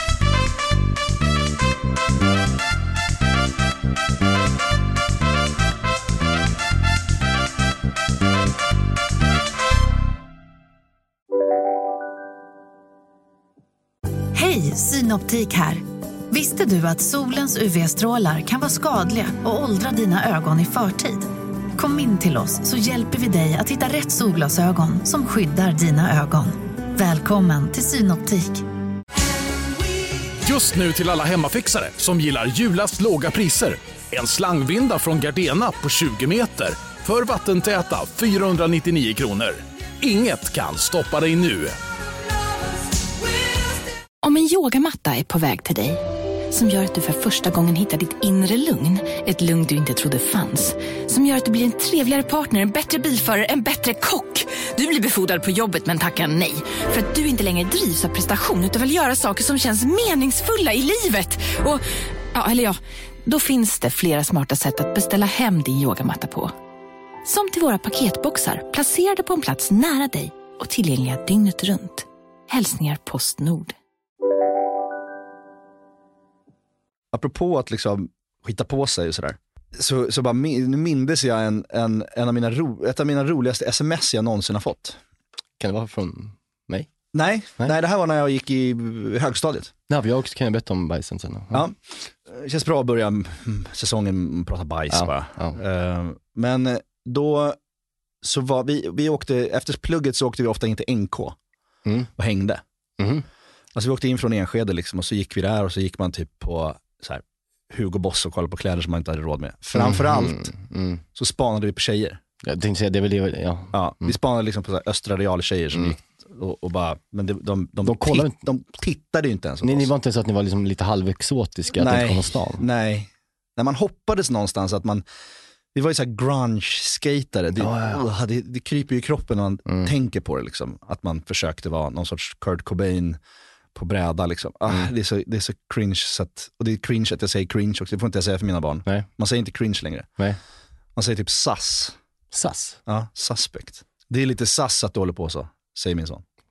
Hej, Synoptik här. Visste du att solens UV-strålar kan vara skadliga och åldra dina ögon i förtid? Kom in till oss så hjälper vi dig att hitta rätt solglasögon som skyddar dina ögon. Välkommen till Synoptik. Just nu till alla hemmafixare som gillar julast låga priser. En slangvinda från Gardena på 20 meter för vattentäta 499 kronor. Inget kan stoppa dig nu. Om en yogamatta är på väg till dig, som gör att du för första gången hittar ditt inre lugn, ett lugn du inte trodde fanns, som gör att du blir en trevligare partner, en bättre bilförare, en bättre kock. Du blir befordrad på jobbet men tackar nej, för att du inte längre drivs av prestation utan vill göra saker som känns meningsfulla i livet. Och, ja, eller ja, då finns det flera smarta sätt att beställa hem din yogamatta på. Som till våra paketboxar placerade på en plats nära dig och tillgängliga dygnet runt. Hälsningar Postnord. apropå att liksom skita på sig och sådär, så, så bara min, nu mindes jag en, en, en av mina ro, ett av mina roligaste sms jag någonsin har fått. Kan det vara från mig? Nej, nej. Nej. det här var när jag gick i högstadiet. Nej, för jag också kan jag berätta om bajsen sen. Ja. Det känns bra att börja mm, säsongen med att prata bajs Ja, bara. ja. Eh, Men då så var vi, vi åkte, efter plugget så åkte vi ofta in till NK Mm. och hängde. Mhm. Alltså vi åkte in från Enskede liksom, och så gick vi där och så gick man typ på så här, Hugo Boss och kollade på kläder som man inte hade råd med. Framförallt Mm. Mm. så spanade vi på tjejer. Jag tänkte säga, det är väl det, ja. Ja, Vi spanade liksom på så här östra realtjejer som Mm. gick och, och bara, men de, de, de, De kollade tit- inte. de tittade ju inte ens åt Ni, oss. ni var inte så att ni var liksom lite halvexotiska, att ni Nej. inte kom från stan? Nej. När man hoppades någonstans att man, vi var ju så här grunge-skatare. Det, Ja, ja. Ugh, det, det kryper ju i kroppen när man Mm. tänker på det. Liksom. Att man försökte vara någon sorts Kurt Cobain på bräda. Liksom. Ah, Mm. det, är så, det är så cringe, så att, och det är cringe att jag säger cringe också. Det får inte jag säga för mina barn. Nej. Man säger inte cringe längre. Nej. Man säger typ sass. SAS? Ja, suspect. Det är lite sass att du håller på så, säger min son.